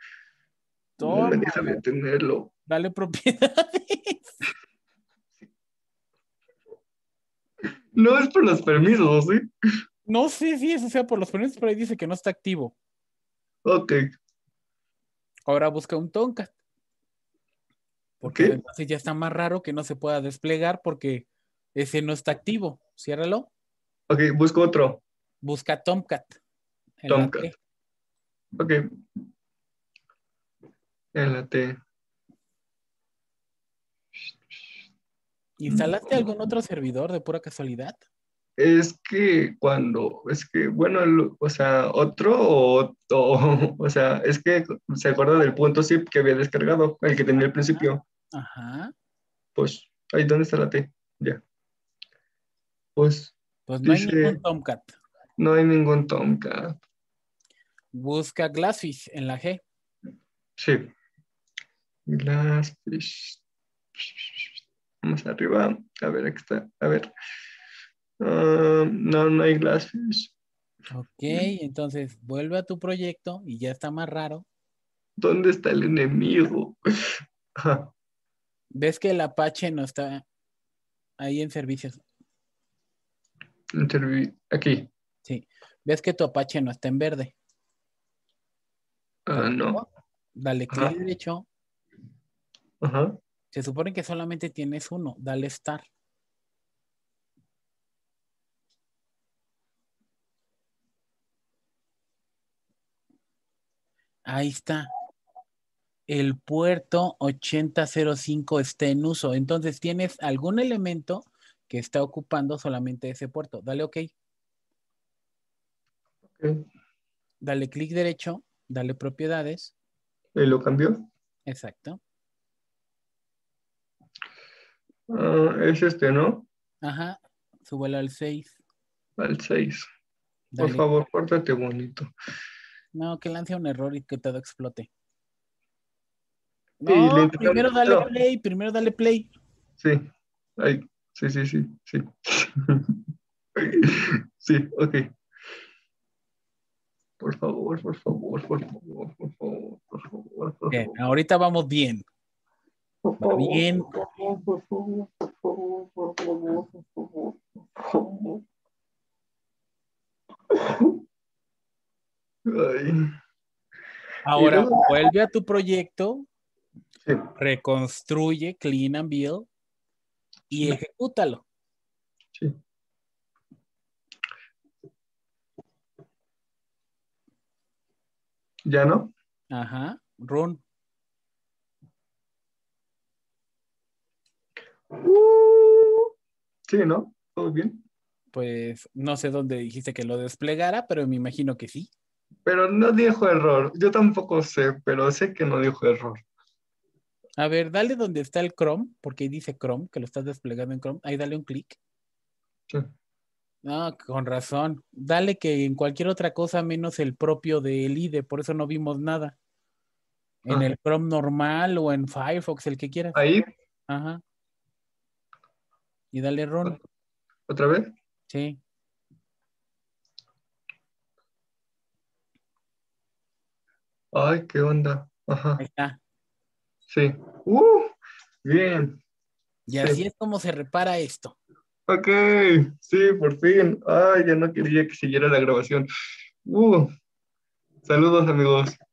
No Toma, me deja detenerlo. Dale propiedades. No es por los permisos, ¿sí? No sé si eso sea por los permisos, pero ahí dice que no está activo. Ok. Ahora busca un Tomcat. Porque Ok. entonces ya está más raro que no se pueda desplegar porque ese no está activo. Ciérralo. Ok, busco otro. Busca Tomcat. Tomcat. Ok. En la T. ¿Instalaste algún otro servidor de pura casualidad? Es que cuando, es que, bueno, el- o sea, otro o, o, o sea, es que se acuerda del punto zip que había descargado, el que tenía al principio. Ajá. Pues, ahí, ¿dónde está la T? Ya. Pues, Pues no hay ningún Tomcat. no hay ningún Tomcat. Busca Glassfish en la G. Sí. Glassfish. Vamos arriba. A ver, aquí está. A ver. Ah, no, no hay Glassfish. Ok, entonces vuelve a tu proyecto y ya está más raro. ¿Dónde está el enemigo? Ves que el Apache no está ahí en servicios. Aquí. Sí. Ves que tu Apache no está en verde. Ah, no. Dale clic derecho. Ajá. Se supone que solamente tienes uno. Dale Start. Ahí está. El puerto 8005 está en uso. Entonces tienes algún elemento que está ocupando solamente ese puerto. Dale OK. ok. Dale clic derecho. Dale propiedades. ¿Y lo cambió? Exacto. Ah, es este, ¿no? Ajá, súbelo al 6. Al 6. Por favor, pórtate bonito. No, que lance un error y que todo explote. Sí, No, primero dale play, primero dale play. Sí. Ay, sí, sí, sí, sí. sí, ok. Por favor, por favor, por favor, por favor, por favor, Bien, favor. ahorita vamos bien. Va bien. Ahora vuelve a tu proyecto, sí, reconstruye, clean and build y ejecútalo. sí. ¿Ya no? Ajá, run. Uh, sí, ¿no? ¿Todo bien? Pues no sé dónde dijiste que lo desplegara, pero me imagino que sí. Pero no dijo error. Yo tampoco sé, pero sé que no dijo error. A ver, dale donde está el Chrome, porque ahí dice Chrome, que lo estás desplegando en Chrome. Ahí dale un clic. Sí. No, con razón. Dale que en cualquier otra cosa menos el propio del IDE, por eso no vimos nada. En Ah. el Chrome normal o en Firefox, el que quieras. Ahí, Ajá. Y dale run. otra vez. Sí. Ay, qué onda. Ajá, Ahí está. sí. Uh, bien. Y así es como se repara esto. Ok, sí, por fin. Ay, ya no quería que siguiera la grabación. Uh, saludos, amigos.